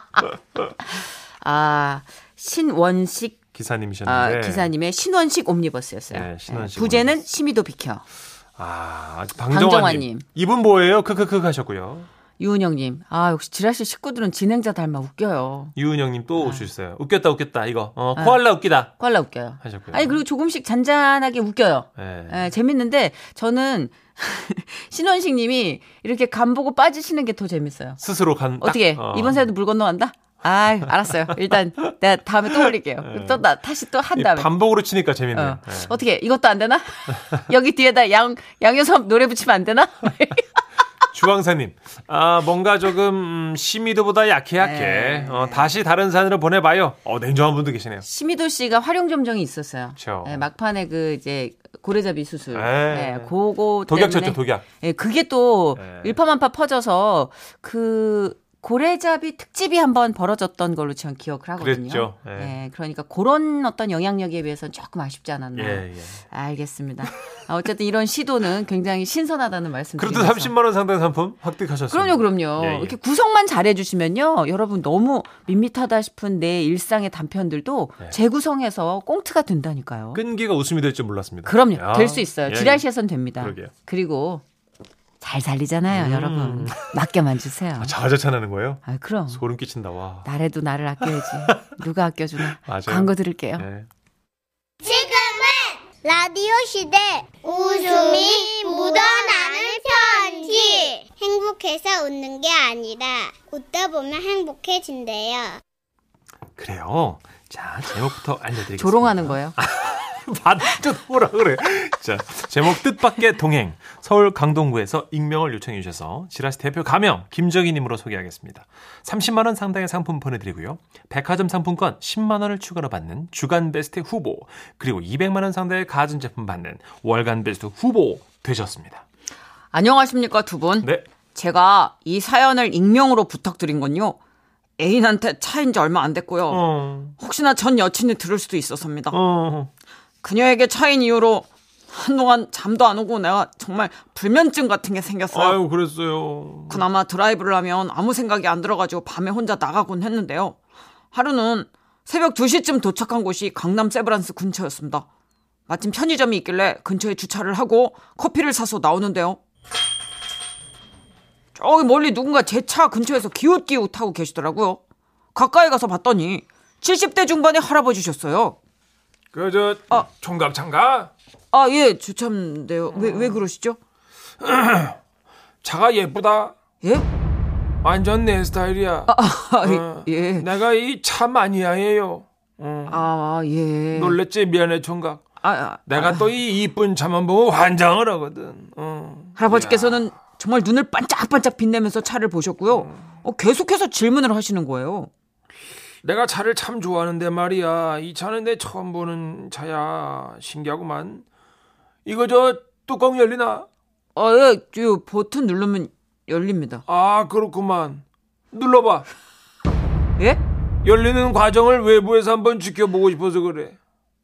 아, 신원식 기사님이셨는데. 아, 기사님의 신원식 아, 옴니버스였어요. 네, 신원식 부제는 옴니버스. 심의도 비켜. 아, 아직 방정환님. 방정환님. 이분 뭐예요? 크크크 하셨고요. 유은영님, 아, 역시 지라시 식구들은 진행자 닮아 웃겨요. 유은영님 또 아. 오셨어요. 웃겼다 웃겼다 이거. 어, 코알라 웃기다 꼴라 웃겨요. 하셨고요. 아니, 그리고 조금씩 잔잔하게 웃겨요. 예. 예, 재밌는데, 저는 신원식 님이 이렇게 간 보고 빠지시는 게 더 재밌어요. 스스로 간. 딱, 어떻게, 어. 이번 사에도 물 건너간다? 아, 알았어요. 일단, 내가 다음에 또 올릴게요. 또, 나, 다시 또 한 네. 이 다음에. 반복으로 치니까 재밌네. 어. 요 예. 어떻게 이것도 안 되나? 여기 뒤에다 양 양효섭 노래 붙이면 안 되나? 주황사님, 아 뭔가 조금 음, 심의도보다 약해 약해. 네. 어, 다시 다른 산으로 보내봐요. 어 냉정한 분도 계시네요. 심희도 씨가 활용점정이 있었어요. 그쵸. 예, 막판에 그 이제 고래잡이 수술. 그렇죠. 예. 예, 그거 독약 때문에 쳤죠 독약. 예, 그게 또 예. 일파만파 퍼져서 그 고래잡이 특집이 한번 벌어졌던 걸로 전 기억을 하거든요. 그랬죠. 예. 예, 그러니까 그런 어떤 영향력에 비해서는 조금 아쉽지 않았나. 예, 예. 알겠습니다. 아, 어쨌든 이런 시도는 굉장히 신선하다는 말씀. 그래도 드리면서. 30만 원 상당 상품 획득하셨어요. 그럼요, 그럼요. 예, 예. 이렇게 구성만 잘해주시면요. 여러분 너무 밋밋하다 싶은 내 일상의 단편들도 네. 재구성해서 꽁트가 된다니까요. 끈기가 웃음이 될 줄 몰랐습니다. 그럼요. 될 수 있어요. 지라시에선 됩니다. 예, 그러게요. 음. 리고잘 살리잖아요, 여러분. 맡겨만 주세요. 아, 자자찬하는 거예요? 아, 그럼. 소름 끼친다 와. 나래도 나를 아껴야지. 누가 아껴주나. 맞아요. 광고 들을게요. 예. 지금은 라디오 시대 웃음이 묻어나는 편지 행복해서 웃는 게 아니라 웃다 보면 행복해진대요 그래요. 자 제목부터 알려드리겠습니다. 아. 조롱하는 거예요. 반전 뭐라 그래. 자, 제목 뜻밖의 동행. 서울 강동구에서 익명을 요청해 주셔서 지라시 대표 가명 김정희님으로 소개하겠습니다. 30만 원 상당의 상품 보내드리고요. 백화점 상품권 10만 원을 추가로 받는 주간 베스트 후보 그리고 200만 원 상당의 가전 제품 받는 월간 베스트 후보 되셨습니다. 안녕하십니까, 두 분. 네, 제가 이 사연을 익명으로 부탁드린 건요. 애인한테 차인 지 얼마 안 됐고요. 어, 혹시나 전 여친이 들을 수도 있었습니다. 어, 그녀에게 차인 이후로 한동안 잠도 안 오고 내가 정말 불면증 같은 게 생겼어요. 아유 그랬어요. 그나마 드라이브를 하면 아무 생각이 안 들어가지고 밤에 혼자 나가곤 했는데요. 하루는 새벽 2시쯤 도착한 곳이 강남 세브란스 근처였습니다. 마침 편의점이 있길래 근처에 주차를 하고 커피를 사서 나오는데요. 저기 멀리 누군가 제 차 근처에서 기웃기웃 하고 계시더라고요. 가까이 가서 봤더니 70대 중반의 할아버지셨어요. 그저 어. 총각 참가 아, 예, 주참인데요. 왜, 왜 그러시죠? 차가 예쁘다. 예? 완전 내 스타일이야. 아, 예. 네. 내가 이 차 마니아예요. 아, 예. 놀랬지 미안해 총각. 아, 아, 내가 또 이 이쁜 차만 보면 환장을 하거든. 어. 할아버지께서는 정말 눈을 반짝반짝 빛내면서 차를 보셨고요. 어, 계속해서 질문을 하시는 거예요. 내가 차를 참 좋아하는데 말이야. 이 차는 내 처음 보는 차야. 신기하구만. 이거 저 뚜껑 열리나? 아, 예, 저 버튼 누르면 열립니다. 아 그렇구만. 눌러봐. 예? 열리는 과정을 외부에서 한번 지켜보고 싶어서 그래.